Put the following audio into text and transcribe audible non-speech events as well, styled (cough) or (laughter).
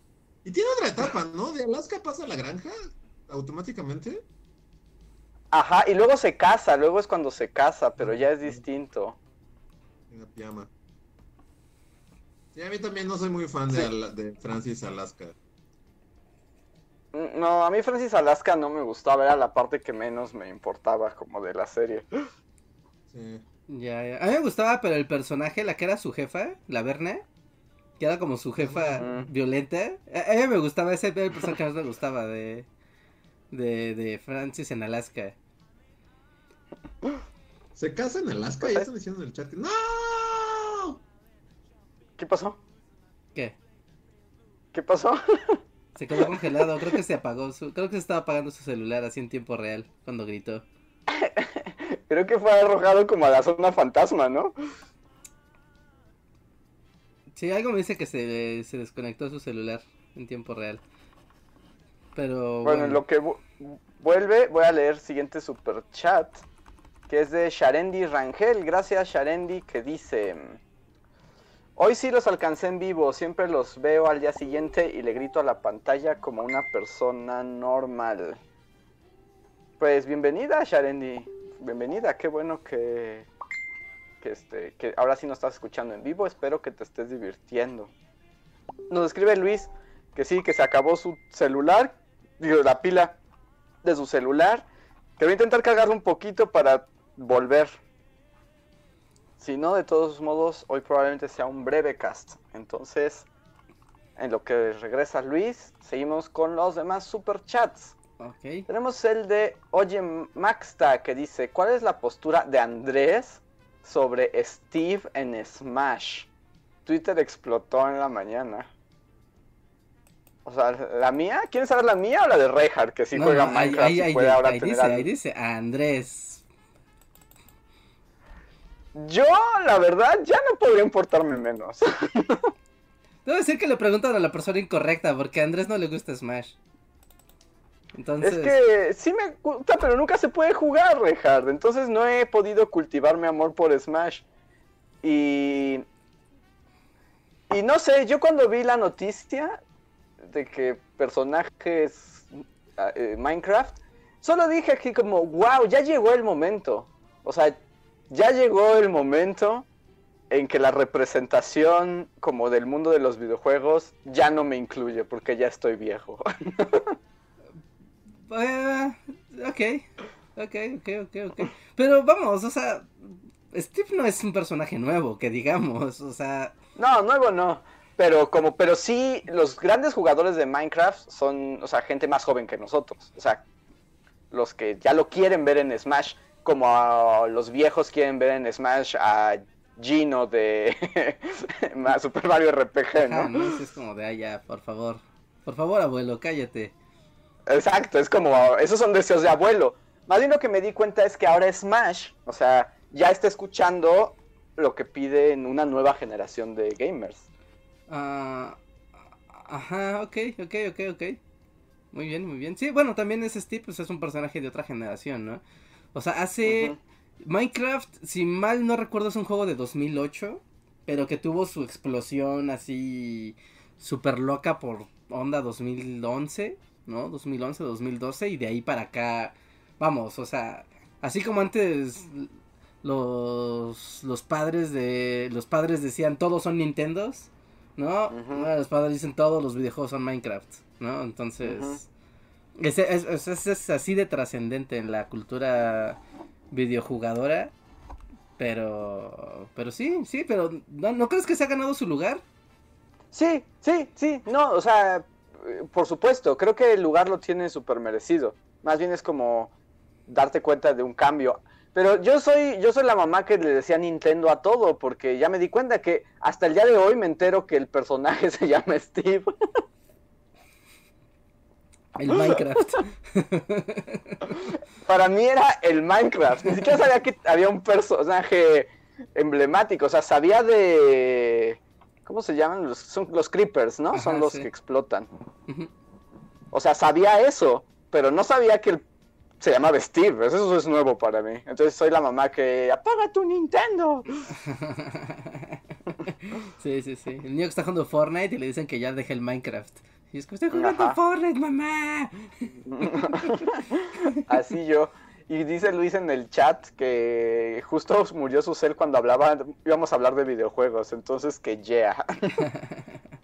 Y tiene otra etapa, ¿no? De Alaska pasa a la granja automáticamente. Ajá, y luego se casa, luego es cuando se casa, pero ya es distinto. En la pijama. Sí, a mí también no soy muy fan de, Francis Alaska. Mm, no, a mí Francis Alaska no me gustaba, era la parte que menos me importaba como de la serie. Sí. Ya, ya. A mí me gustaba, pero el personaje, la que era su jefa, la Verne, que era como su jefa violenta. A, mí me gustaba, ese el personaje que más me gustaba de, de, de Francis en Alaska. ¿Se casa en Alaska? Ya están diciendo en el chat. ¡No! ¿Qué pasó? ¿Qué? ¿Qué pasó? (laughs) Se quedó congelado, creo que se apagó, su... creo que se estaba apagando su celular así en tiempo real cuando gritó. (laughs) creo que fue arrojado como a la zona fantasma, ¿no? Sí, algo me dice que se, se desconectó su celular en tiempo real. Pero bueno, en lo que vuelve, voy a leer siguiente super chat, que es de Sharendi Rangel. Gracias Sharendi, que dice... Hoy sí los alcancé en vivo, siempre los veo al día siguiente y le grito a la pantalla como una persona normal. Pues bienvenida, Sharendi. Bienvenida, qué bueno que, que, este, que ahora sí nos estás escuchando en vivo. Espero que te estés divirtiendo. Nos escribe Luis que sí, que se acabó su celular, digo, la pila de su celular. Que voy a intentar cargarlo un poquito para volver. Si no, de todos modos, hoy probablemente sea un breve cast. Entonces, en lo que regresa Luis, seguimos con los demás super chats. Okay. Tenemos el de Oye Maxta que dice, ¿cuál es la postura de Andrés sobre Steve en Smash? Twitter explotó en la mañana. O sea, ¿la mía? ¿Quieres saber la mía o la de Reinhardt? Que sí juega Minecraft ahí, puede ahora tener dice, ahí dice Andrés. Yo, la verdad, ya no podría importarme menos. (laughs) Debo decir que le preguntan a la persona incorrecta, porque a Andrés no le gusta Smash. Entonces... Es que sí me gusta, pero nunca se puede jugar, Rehard. Entonces no he podido cultivar mi amor por Smash. Y... Y no sé, yo cuando vi la noticia de que personajes eh, Minecraft, solo dije aquí como, wow, ya llegó el momento. O sea, ya llegó el momento en que la representación como del mundo de los videojuegos ya no me incluye porque ya estoy viejo. uh, (laughs) ok, ok, ok, ok, ok. Pero vamos, o sea, Steve no es un personaje nuevo, que digamos, o sea... No, nuevo no. Pero como, pero sí, los grandes jugadores de Minecraft son, o sea, gente más joven que nosotros. O sea, los que ya lo quieren ver en Smash como los viejos quieren ver en Smash a Gino de (laughs) Super Mario RPG, ¿no? no es como de allá, por favor. Por favor, abuelo, cállate. Exacto, es como, esos son deseos de abuelo. Más bien lo que me di cuenta es que ahora Smash, o sea, ya está escuchando lo que piden una nueva generación de gamers. Ah, ajá, ok, ok, ok, ok. Muy bien, muy bien. Sí, bueno, también ese Steve pues, es un personaje de otra generación, ¿no? O sea, hace Minecraft, si mal no recuerdo, es un juego de 2008, pero que tuvo su explosión así súper loca por onda 2011, ¿no? 2011, 2012 y de ahí para acá, vamos, o sea, así como antes los, los padres de los padres decían todos son Nintendos, ¿no? Los padres dicen todos los videojuegos son Minecraft, ¿no? Entonces, es, es, así de trascendente en la cultura videojugadora. Pero, pero sí, sí, pero ¿no, ¿no crees que se ha ganado su lugar? Sí, sí, sí, no, o sea, por supuesto, creo que el lugar lo tiene súper merecido. Más bien es como darte cuenta de un cambio. Pero yo soy, yo soy la mamá que le decía Nintendo a todo, porque ya me di cuenta que hasta el día de hoy me entero que el personaje (laughs) se llama Steve. El Minecraft. (laughs) Para mí era el Minecraft. Ni siquiera sabía que había un personaje emblemático. O sea, sabía de. ¿Cómo se llaman? Los, son los creepers, ¿no? son los que explotan. O sea, sabía eso, pero no sabía que el se llama Steve, eso es nuevo para mí. Entonces soy la mamá que apaga tu Nintendo. (laughs) sí, sí, sí. El niño que está jugando Fortnite y le dicen que ya deje el Minecraft. Y es que estoy jugando Fortnite, mamá. (laughs) Así yo. Y dice Luis en el chat que justo murió su cel cuando hablaba, íbamos a hablar de videojuegos, entonces que yeah.